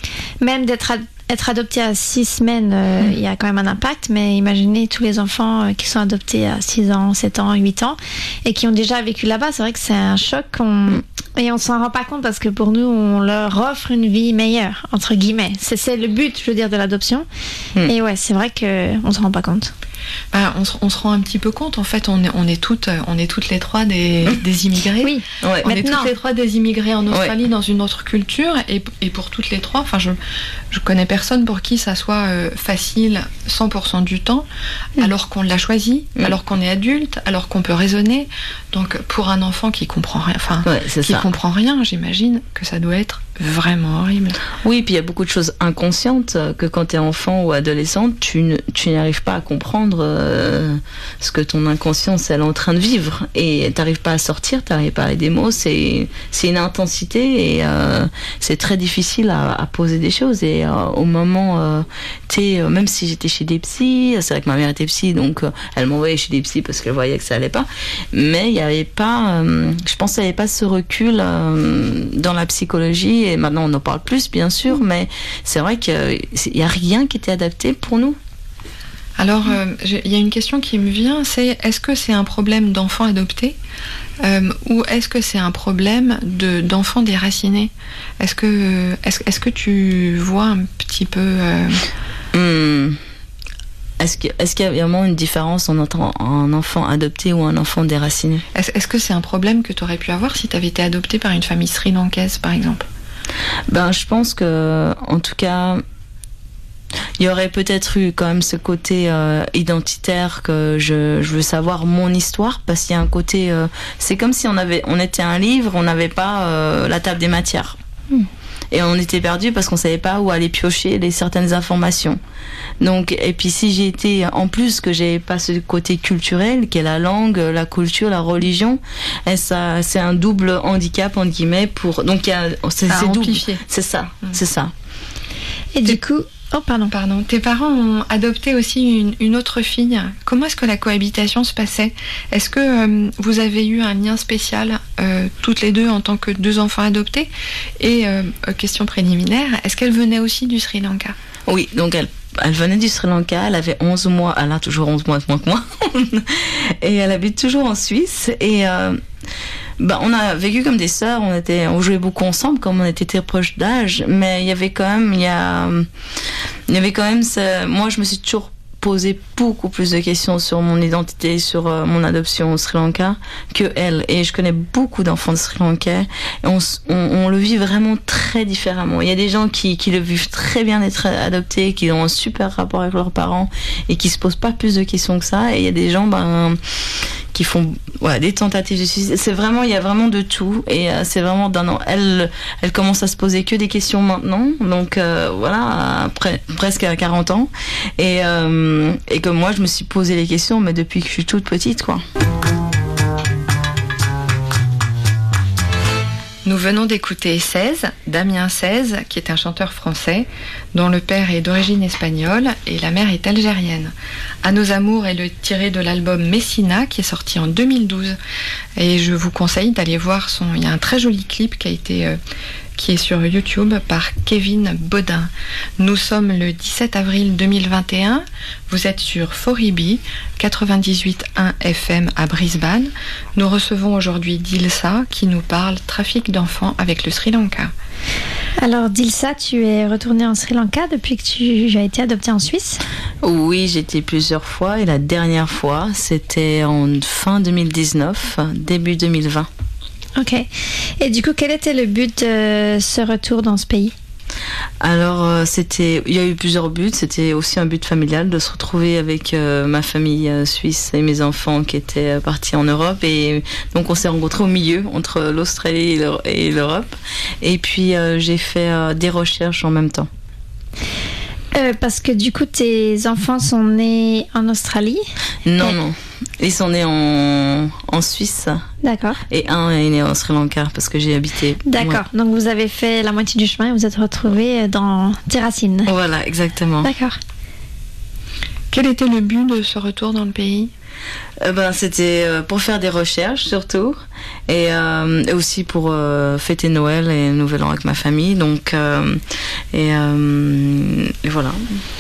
même d'être ad- être adopté à six semaines, euh, il y a quand même un impact, mais imaginez tous les enfants qui sont adoptés à 6 ans, 7 ans, 8 ans et qui ont déjà vécu là-bas. C'est vrai que c'est un choc qu'on- et on s'en rend pas compte parce que pour nous, on leur offre une vie meilleure, entre guillemets. C'est le but, je veux dire, de l'adoption. Et ouais, c'est vrai qu'on s'en rend pas compte. Bah, on, se, on se rend un petit peu compte. En fait, on est, on est toutes, on est toutes les trois des, des immigrés. Oui. Ouais. On est toutes les trois des immigrés en Australie dans une autre culture et, et pour toutes les trois, enfin je, je connais personne pour qui ça soit euh, facile 100% du temps Mm. alors qu'on l'a choisi, Mm. alors qu'on est adulte, alors qu'on peut raisonner. Donc pour un enfant qui comprend rien, enfin Ouais, c'est qui ça. comprend rien, j'imagine que ça doit être vraiment horrible. Oui, puis il y a beaucoup de choses inconscientes euh, que quand tu es enfant ou adolescente, tu tu n'arrives pas à comprendre euh, ce que ton inconscience elle est en train de vivre et t'arrives pas à sortir, t'arrives pas à des mots. C'est une intensité et euh, c'est très difficile à, poser des choses. Et au moment, euh, même si j'étais chez des psys, c'est vrai que ma mère était psy, donc elle m'envoyait chez des psys parce qu'elle voyait que ça allait pas. Mais il n'y avait pas, je pense qu'il n'y avait pas ce recul dans la psychologie. Et maintenant, on en parle plus, bien sûr, mais c'est vrai qu'il n'y a rien qui était adapté pour nous. Alors, euh, il y a une question qui me vient, c'est est-ce que c'est un problème d'enfants adoptés euh, ou est-ce que c'est un problème de d'enfants déracinés? Est-ce que est-ce, est-ce que tu vois un petit peu euh, Hmm. Est-ce qu'il y a vraiment une différence entre un enfant adopté ou un enfant déraciné? Est-ce, est-ce que c'est un problème que tu aurais pu avoir si tu avais été adopté par une famille sri-lankaise, par exemple? Ben, je pense que, en tout cas, il y aurait peut-être eu quand même ce côté euh, identitaire que je, veux savoir mon histoire parce qu'il y a un côté, euh, c'est comme si on avait, on était un livre, on n'avait pas euh, la table des matières. Et on était perdu parce qu'on savait pas où aller piocher les certaines informations. Donc, et puis si j'ai été, en plus que j'ai pas ce côté culturel, qui est la langue, la culture, la religion, et ça, c'est un double handicap entre guillemets pour. Donc, il y a, c'est À c'est double. amplifier. C'est ça, Mm. c'est ça. Et du coup, oh pardon. Pardon, tes parents ont adopté aussi une, autre fille. Comment est-ce que la cohabitation se passait? Est-ce que euh, vous avez eu un lien spécial euh, toutes les deux en tant que deux enfants adoptés? Et euh, question préliminaire, est-ce qu'elle venait aussi du Sri Lanka? Oui, donc elle, elle venait du Sri Lanka, elle avait 11 mois, elle a toujours 11 mois de moins que moi. et elle habite toujours en Suisse. Et euh, bah, on a vécu comme des sœurs, on, était, on jouait beaucoup ensemble, comme on était très proches d'âge. Mais il y avait quand même, il y, il y avait quand même, ce, moi je me suis toujours posé beaucoup plus de questions sur mon identité, sur euh, mon adoption au Sri Lanka que elle. Et je connais beaucoup d'enfants de Sri Lankais et on, on le vit vraiment très différemment. Il y a des gens qui, qui le vivent très bien d'être adoptés, qui ont un super rapport avec leurs parents et qui se posent pas plus de questions que ça. Et il y a des gens ben, qui font des tentatives de suicide. C'est vraiment, il y a vraiment de tout. Et euh, c'est vraiment d'un an. Elle, elle commence à se poser que des questions maintenant. Donc euh, voilà, presque à 40 ans. Et, euh, et que moi, je me suis posé les questions, mais depuis que je suis toute petite, quoi. Nous venons d'écouter 16, Damien 16, qui est un chanteur français, dont le père est d'origine espagnole et la mère est algérienne. À nos amours est le tiré de l'album Messina, qui est sorti en 2012. Et je vous conseille d'aller voir son. Il y a un très joli clip qui a été. Qui est sur YouTube par Kevin Baudin. Nous sommes le 17 avril 2021. Vous êtes sur Foribi 98.1 FM à Brisbane. Nous recevons aujourd'hui Dilsa qui nous parle trafic d'enfants avec le Sri Lanka. Alors Dilsa, tu es retournée en Sri Lanka depuis que tu as été adoptée en Suisse? Oui, été plusieurs fois et la dernière fois, c'était en fin 2019, début 2020. Ok. Et du coup, quel était le but de ce retour dans ce pays? Alors, euh, c'était, il y a eu plusieurs buts. C'était aussi un but familial de se retrouver avec euh, ma famille euh, suisse et mes enfants qui étaient partis en Europe. Et donc, on s'est rencontrés au milieu entre l'Australie et l'Eu- et l'Europe. Et puis, j'ai fait des recherches en même temps. Euh, Parce que du coup, tes enfants sont nés en Australie. Non, Et- non. Ils sont nés en, en Suisse D'accord. et un est né en Sri Lanka parce que j'ai habité. D'accord. Donc vous avez fait la moitié du chemin et vous êtes retrouvés dans tes racines. Voilà, exactement. D'accord. Quel était le but de ce retour dans le pays? Euh, ben, c'était euh, pour faire des recherches surtout et, euh, et aussi pour euh, fêter Noël et Nouvel An avec ma famille. Donc et, et voilà.